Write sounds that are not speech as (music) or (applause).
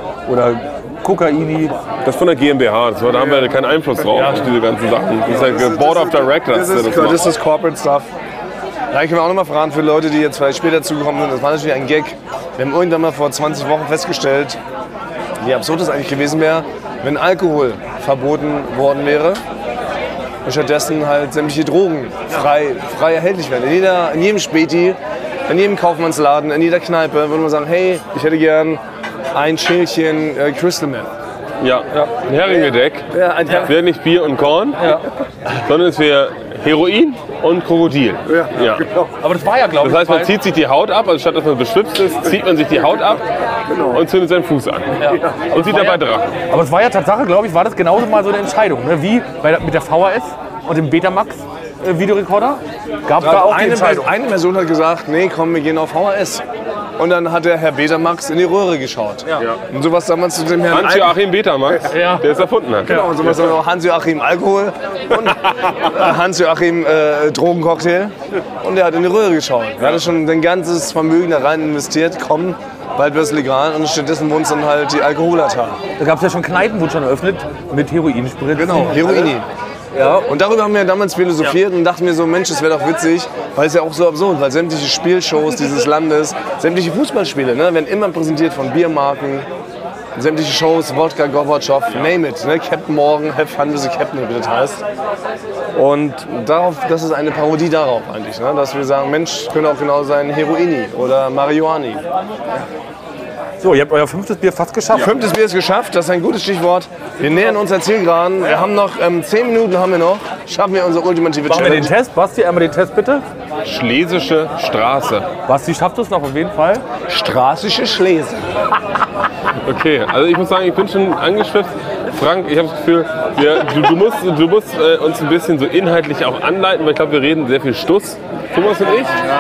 oder Kokaini. Das ist von der GmbH, das war, da haben wir keinen Einfluss drauf, auf diese ganzen Sachen. Das ist ja Board of Directors, Das Äh, der ist, das das macht. ist Corporate Stuff. Da können wir auch noch mal fragen für Leute, die jetzt vielleicht später zugekommen sind. Das war natürlich ein Gag. Wir haben irgendwann mal vor 20 Wochen festgestellt, wie absurd das eigentlich gewesen wäre, wenn Alkohol verboten worden wäre und stattdessen halt sämtliche Drogen frei, frei erhältlich werden. In, jeder, in jedem Späti, in jedem Kaufmannsladen, in jeder Kneipe würde man sagen, hey, ich hätte gern ein Schälchen äh, Crystal Meth. Ja, ein Heringedeck. Ja, ein Her- Wäre nicht Bier und Korn, sondern es wäre Heroin und Krokodil. Ja, Aber das war ja, glaube Das ich, heißt, man bei- zieht sich die Haut ab, also statt dass man beschwipst ist, zieht man sich die Haut ab und zündet seinen Fuß an. Und sieht dabei Drachen. Aber es war ja Tatsache, glaube ich, war das genauso mal so eine Entscheidung, ne? wie bei der, mit der VHS und dem Betamax äh, Videorekorder. Gab es da auch eine eine, Entscheidung. eine Person hat gesagt, nee, komm, wir gehen auf VHS. Und dann hat der Herr Betamax in die Röhre geschaut. Und sowas damals zu dem Herrn Al- Hans-Joachim Betamax, Ja. der es erfunden hat. Genau, und sowas dann auch Hans-Joachim Alkohol (laughs) und äh, Hans-Joachim äh, Drogencocktail. Und der hat in die Röhre geschaut. Er hatte schon sein ganzes Vermögen da rein investiert, komm, bald wird's legal. Und stattdessen wurden es dann halt die Alkoholatar. Da gab es ja schon Kneipen, wurde schon eröffnet mit Heroinspritzen. Genau. Heroini. Ja, und darüber haben wir damals philosophiert und dachten mir so, Mensch, das wäre doch witzig, weil es ja auch so absurd, weil sämtliche Spielshows dieses Landes, sämtliche Fußballspiele, ne, werden immer präsentiert von Biermarken, sämtliche Shows, Wodka, Gorbatschow, name it, ne, Captain Morgan, Have Fun with the Captain, wie das heißt. Und darauf, das ist eine Parodie darauf eigentlich, ne, dass wir sagen, Mensch, könnte auch genau sein Heroini oder Marihuani. So, ihr habt euer fünftes Bier fast geschafft. Fünftes Bier ist geschafft, das ist ein gutes Stichwort. Wir nähern uns der Zielgeraden. Wir haben noch ähm, zehn Minuten haben wir noch. Schaffen wir unsere ultimative Machen wir den Challenge. Test. Basti, einmal den Test bitte. Schlesische Straße. Basti schafft es noch auf jeden Fall. Straßische Schlese. Okay, also ich muss sagen, ich bin schon angeschwipst. Frank, ich habe das Gefühl, wir, du, du musst, du musst äh, uns ein bisschen so inhaltlich auch anleiten, weil ich glaube, wir reden sehr viel Stuss, Thomas und ich.